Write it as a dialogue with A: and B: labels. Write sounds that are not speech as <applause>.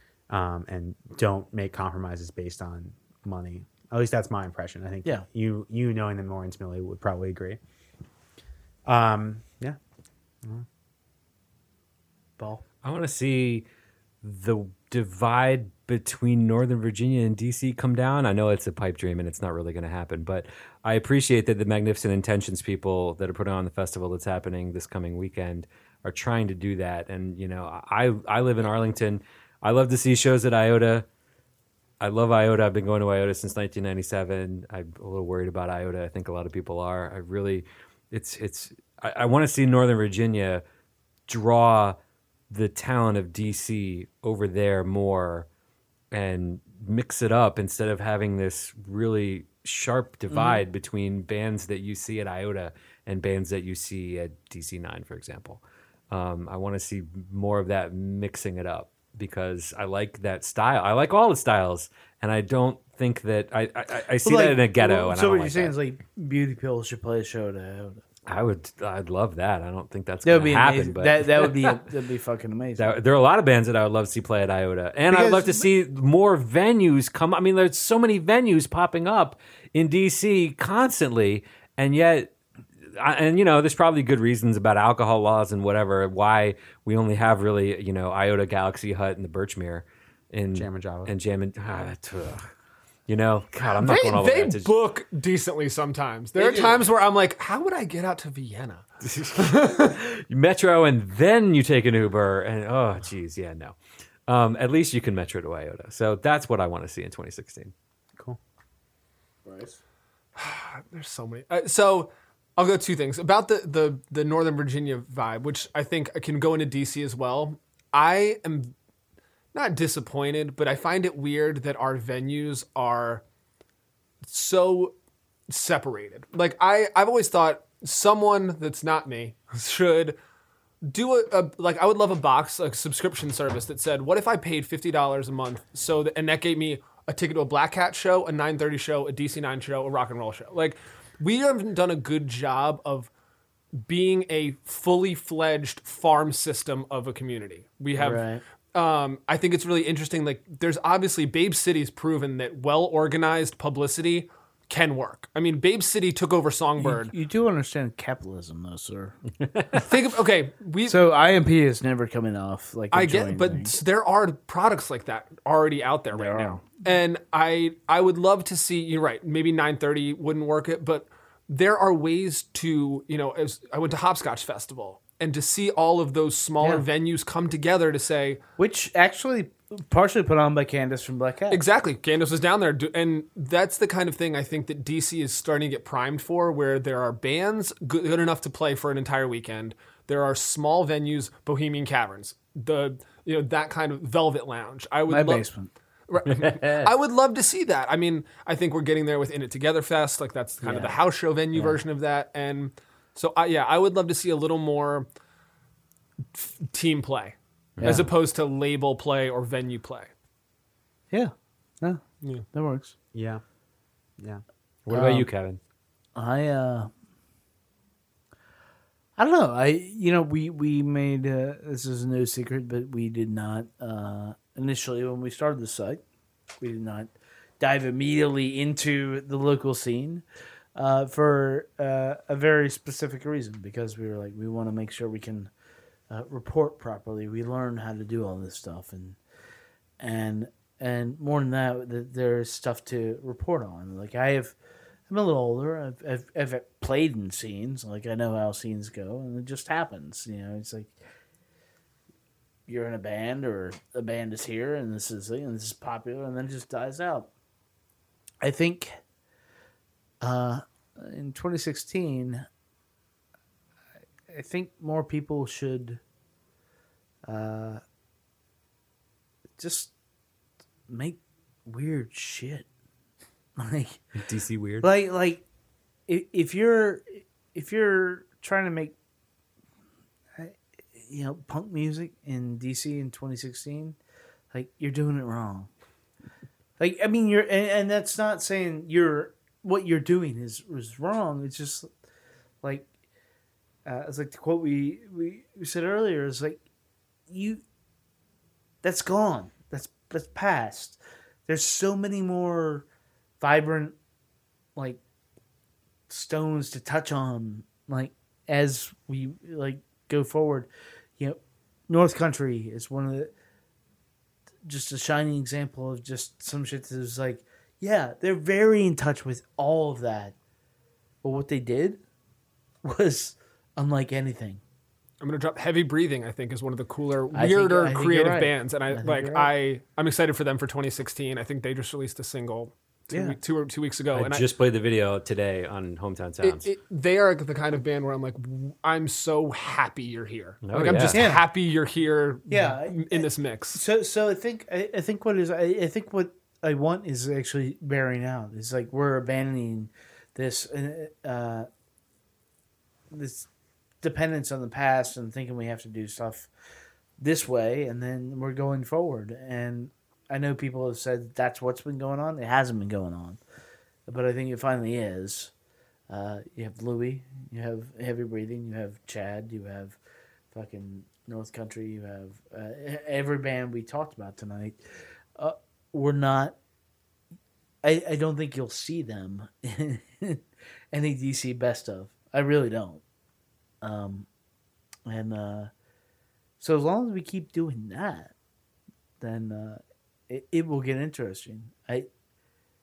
A: um, and don't make compromises based on money. At least that's my impression. I think
B: Yeah.
A: you you knowing them more intimately would probably agree. Um, yeah.
B: Ball.
C: I want to see the divide between Northern Virginia and DC come down. I know it's a pipe dream and it's not really going to happen, but I appreciate that the Magnificent Intentions people that are putting on the festival that's happening this coming weekend are trying to do that. And you know, I I live in Arlington. I love to see shows at IOTA. I love IOTA. I've been going to IOTA since 1997. I'm a little worried about IOTA. I think a lot of people are. I really, it's it's. I, I want to see Northern Virginia draw the talent of DC over there more and mix it up instead of having this really sharp divide between bands that you see at IOTA and bands that you see at DC9, for example. Um, I want to see more of that mixing it up because I like that style. I like all the styles, and I don't think that I I, I see
B: Well,
C: that in a ghetto.
B: well,
C: and
B: so
C: I
B: what
C: don't
B: you're saying
C: that.
B: is like Beauty Pill should play a show to IOTA.
C: I would, I'd love that. I don't think that's
B: That
C: going to
B: be
C: happen.
B: amazing.
C: But
B: That that would be <laughs> that'd be fucking amazing.
C: That- there are a lot of bands that I would love to see play at IOTA, and I'd love to see more venues come. I mean, there's so many venues popping up in DC constantly, and yet, I- and you know, there's probably good reasons about alcohol laws and whatever why we only have really, you know, IOTA, Galaxy Hut, and the Birchmere in
A: Jammin Java.
C: and Jam and ah. You know, God, I'm not
D: They,
C: going all the
D: they
C: way out to
D: book decently sometimes. There
C: They
D: are
C: do.
D: times where I'm like, how would I get out to Vienna? <laughs>
C: Metro and then you take an Uber and oh geez, yeah, no. Um, at least you can Metro to Iota. So that's what I want to see in 2016.
A: Cool. Nice. <sighs>
D: There's so many. Uh, so I'll go two things about the the the Northern Virginia vibe, which I think can go into DC as well. I am not disappointed, but I find it weird that our venues are so separated. Like I I've always thought someone that's not me <laughs> should do a, a like I would love a box a subscription service that said, "What if I paid fifty dollars a month?" So that, and that gave me a ticket to a Black Cat show, a nine thirty show, a DC nine show, a rock and roll show. Like we haven't done a good job of being a fully fledged farm system of a community. We have.
B: Right.
D: Um, I think it's really interesting. Like, there's obviously Babe City's proven that well organized publicity can work. I mean, Babe City took over Songbyrd.
B: You, you do understand capitalism, though, sir. <laughs>
D: Think of okay, we
B: so IMP is never coming off. Like
D: I get, but
B: things.
D: there are products like that already out there, right now, and I I would love to see. You're right. Maybe 9:30 wouldn't work it, but there are ways to you know. As I went to Hopscotch Festival, and to see all of those smaller
B: Yeah.
D: venues come together to say,
B: which actually partially put on by Candace from Black Cat.
D: Exactly. Candace was down there. do- And that's the kind of thing I think that DC is starting to get primed for, where there are bands good, good enough to play for an entire weekend. There are small venues, Bohemian Caverns, the you know that kind of Velvet Lounge. I would
B: My
D: love,
B: basement.
D: Right. <laughs> I would love to see that. I mean, I think we're getting there with In It Together Fest. Like that's kind of the house show venue version of that. And so, I, yeah, I would love to see a little more f- team play as opposed to label play or venue play.
B: Yeah. No.
D: Yeah.
B: That works.
A: Yeah. Yeah.
C: What about
B: Um,
C: you, Kevin?
B: I uh I don't know. I you know we we made uh, this is no secret, but we did not uh initially when we started the site, we did not dive immediately into the local scene uh, for uh, a very specific reason because we were like we want to make sure we can uh, report properly. We learn how to do all this stuff and and and more than that, th- there's stuff to report on. Like I have, I'm a little older. I've, I've I've played in scenes. Like I know how scenes go, and it just happens. You know, it's like you're in a band, or a band is here, and this is and this is popular, and then it just dies out. I think, uh, in 2016, I- think more people should, uh, just make weird shit. <laughs> Like
C: DC weird.
B: like like if, if you're if you're trying to make you know punk music in DC in 2016, like you're doing it wrong. Like I mean, you're and, and that's not saying you're what you're doing is is wrong. It's just like uh, it's like the quote we, we we said earlier is like you that's gone. That's that's past. There's so many more vibrant like stones to touch on like as we like go forward. You know, North Country is one of the just a shining example of just some shit that is like, yeah, they're very in touch with all of that. But what they did <laughs> was unlike anything.
D: I'm gonna drop heavy breathing. I think is one of the cooler,
B: I think-
D: weirder,
B: I think
D: creative
B: right.
D: bands, and I,
B: I
D: like.
B: Right.
D: I I'm excited for them for 2016. I think they just released a single two,
B: Yeah.
D: week- two or two weeks ago,
C: I
D: and
C: just played the video today on Hometown
D: I,
C: Sounds.
D: it, it, they are the kind of band where I'm like, I'm so happy you're here.
C: Oh,
D: like I'm
C: yeah.
D: just
B: Yeah.
D: happy you're here.
B: Yeah,
D: in this mix.
B: So so I think I, I think what is I, I think what I want is actually bearing out. It's like we're abandoning this uh, this dependence on the past and thinking we have to do stuff this way, and then we're going forward. And I know people have said that's what's been going on. It hasn't been going on, but I think it finally is. Uh, you have Louis, you have heavy breathing, you have Chad, you have fucking North Country, you have uh, every band we talked about tonight. Uh, we're not. I, I don't think you'll see them in <laughs> any DC best of. I really don't. Um, and uh, so as long as we keep doing that, then uh, it, it will get interesting. I